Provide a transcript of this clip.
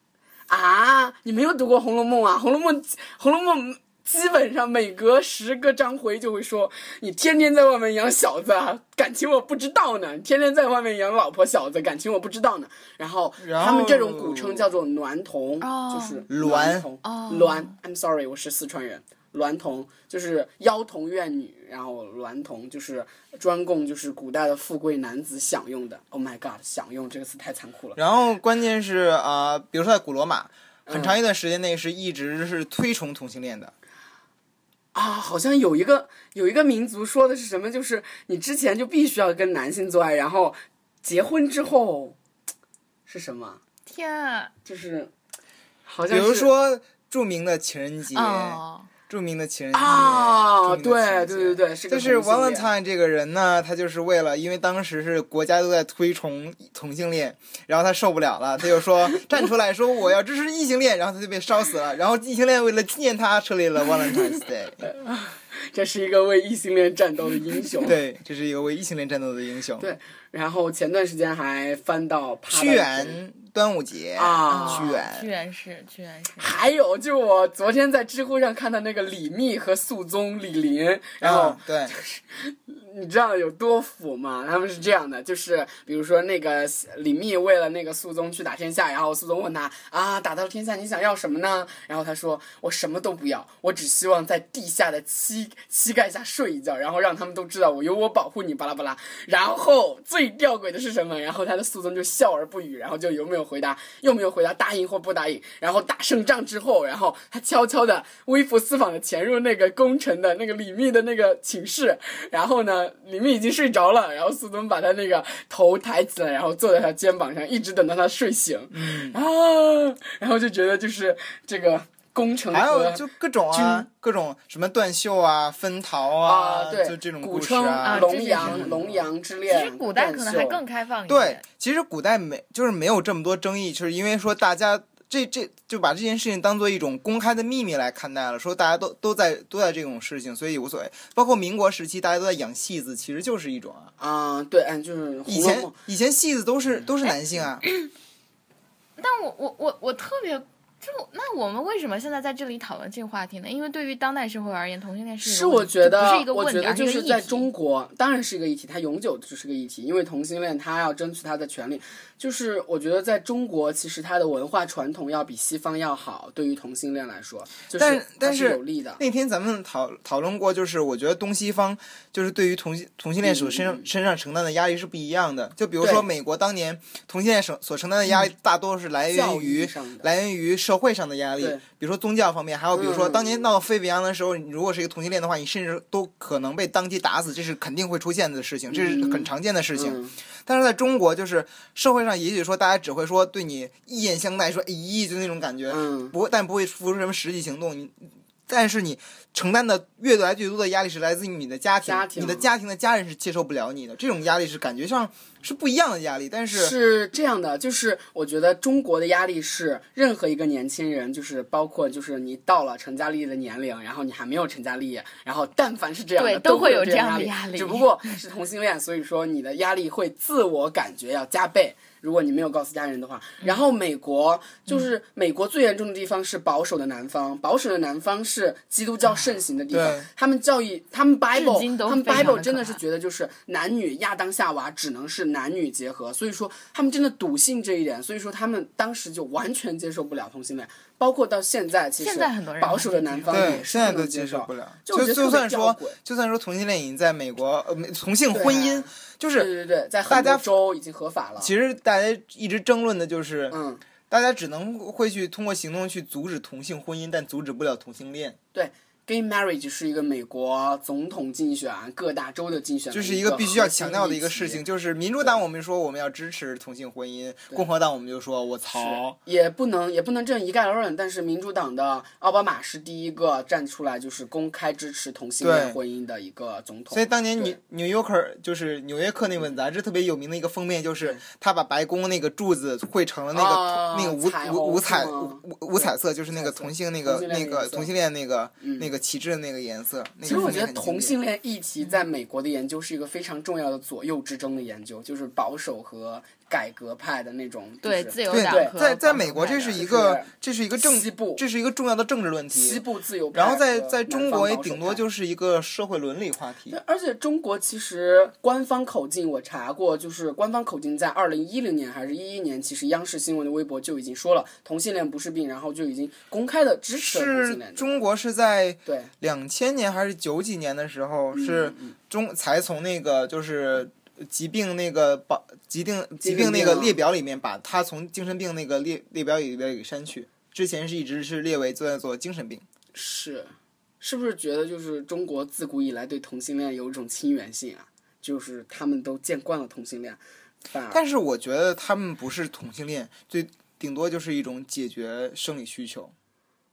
啊，你没有读过《红楼梦》啊？《红楼梦》《红楼梦》基本上每隔十个章回就会说，你天天在外面养小子，啊，感情我不知道呢；你天天在外面养老婆小子，感情我不知道呢。然后然他们这后种古称叫做娈童，哦就是娈童，哦娈。I'm sorry，我是四川人。娈童就是妖童怨女，然后娈童就是专供就是古代的富贵男子享用的。Oh my god，享用这个词太残酷了。然后关键是啊、呃比如说在古罗马，很长一段时间内是一直是推崇同性恋的。啊，好像有一个有一个民族说的是什么，就是你之前就必须要跟男性做爱，然后结婚之后是什么？天啊！就是好比像是如说著名的情人节，哦，著名的情人节著名的啊，情对对人节对对，是个但是同性恋 Valentine 这个人呢，他就是为了，因为当时是国家都在推崇同性恋，然后他受不了了，他就说站出来说我要支持异性恋，然后他就被烧死了。然后异性恋为了纪念他，设立了 Valentine's Day。这是一个为异性恋战斗的英雄。对，这是一个为异性恋战斗的英雄。对然后前段时间还翻到屈原端午节啊屈居原，然是，居然是，还有就我昨天在知乎上看到那个李密和肃宗李林，然后啊对，你知道有多腐吗？他们是这样的，就是比如说那个李密为了那个肃宗去打天下，然后肃宗问他啊，打到天下你想要什么呢？然后他说我什么都不要，我只希望在地下的膝膝盖下睡一觉，然后让他们都知道我有我保护你，巴拉巴拉。然后最吊诡的是什么？然后他的肃宗就笑而不语，然后就有没有回答，又没有回答答应或不答应。然后打胜仗之后，然后他悄悄的微服私访的潜入那个功臣的那个李密的那个寝室，然后呢，李密已经睡着了，然后苏东把他那个头抬起来，然后坐在他肩膀上，一直等到他睡醒。嗯啊，然后就觉得就是这个功成还和有就各种啊，各种什么断袖啊、分桃啊，对，就这种古故事称啊这龙是阳很龙阳之其恋。实古代可能还更开放一对点。，其实古代没就是没有这么多争议，就是因为说大家这这就把这件事情当做一种公开的秘密来看待了，说大家都都在都在这种事情，所以无所谓。包括民国时期，大家都在养戏子，其实就是一种啊。啊，对，嗯，就是《以红楼前梦以前戏子都是都是男性啊，但我我我我特别。就那我们为什么现在在这里讨论这个话题呢？因为对于当代社会而言，同性恋是是一个我问题就不是一，个问觉得我觉题，得而是就一个是议在题中国，当然是一个议题，它永久就是个议题，因为同性恋它要争取它的权利。就是我觉得在中国，其实它的文化传统要比西方要好，对于同性恋来说，就是但它但是是有利的。那天咱们讨讨论过，就是我觉得东西方就是对于同性同性恋所身上、身上承担的压力是不一样的。就比如嗯对说美国当年同性恋所所承担的压力，大多是来源教于育上的来源于社会上的压力对，比如说宗教方面，还有比如说嗯当年闹沸沸扬扬的时候，你如果是一个同性恋的话，你甚至都可能被当街打死，这是肯定会出现的事情，这是很常见的事情。嗯但是在中国，就是社会上也许说大家只会说对你一眼相待，说咦就那种感觉，嗯，不会，但不会付出什么实际行动。你，但是你承担的越来越多的压力是来自于你的家庭，家庭你的家庭的家人是接受不了你的，这种压力是感觉上是不一样的压力，但是是这样的，就是我觉得中国的压力是任何一个年轻人，就是包括就是你到了成家立业的年龄，然后你还没有成家立业，然后但凡是这样的，对都都会有有这这样的的压力只不过是同性恋，所以说你的压力会自我感觉要加倍。如果你没有告诉家人的话，然后嗯美国就是美国最严重的地方是保守的南方，保守的南方是基督啊教盛行的地方对，他们教义，他们 Bible，今都他们非常的 Bible 真的可是怕觉得就是男女亚当夏娃只能是男女结合，所以说他们真的笃信这一点，所以说他们当时就完全接受不了同性恋，包括到现在，其实现在很多人保守的南方对也是现在不能都接受受不了。就我觉得特就别算说吊诡就算说同性恋已经在美国呃没同性婚对姻啊，就是对对对，在大很多家州已经合法了。其实大家一直争论的就是，嗯，大家只能会去通过行动去阻止同性婚姻，但阻止不了同性恋，对，gay marriage 是一个美国总统竞选各大州的竞选的这核是心一议题，个必须要强调的一个事情。就是民主党我们说我们要支持同性婚姻，共和党我们就说我操。也不能也不能这样一概而论，但是民主党的奥巴马是第一个站出来就是公开支持同性恋对婚姻的一个总统。所以当年对纽纽约客就是纽约客那本杂志特别有名的一个封面，就是他把白宫那个柱子绘成了那个、啊那个五彩虹五五彩是吗五五彩色，就是那个彩色同性那同个性那恋的颜个色嗯同性恋那个、那个旗帜的那个颜色。那个其实我封觉面得很嗯经同典性恋议题在美国的研究是一个非常重要的左右之争的研究，就是保守和改革派的那种、就是、对自由对党对和在保在守美国派这的是一就是个这是一个政西部这是一个重要的政治问题。西部自由派然和后南方保守派，在在中国也顶多就是一个社会伦理话题对。而且中国其实官方口径我查过，就是官方口径在二零一零年还是一一年，其实央视新闻的微博就已经说了同性恋不是病，然后就已经公开的支持了同是性恋。中国是在对，两千年还是九几年的时候，是嗯中才从那个就是疾病那个保疾病疾病那病个啊列表里面把它从精神病那个列列表里边给删去。之前是一直是列为叫做精神病，是，是不是觉得就是中国自古以来对同性恋有一种亲缘性啊？就是他们都见惯了同性恋，反而但是我觉得他们不是同性恋，最顶多就是一种解决生理需求。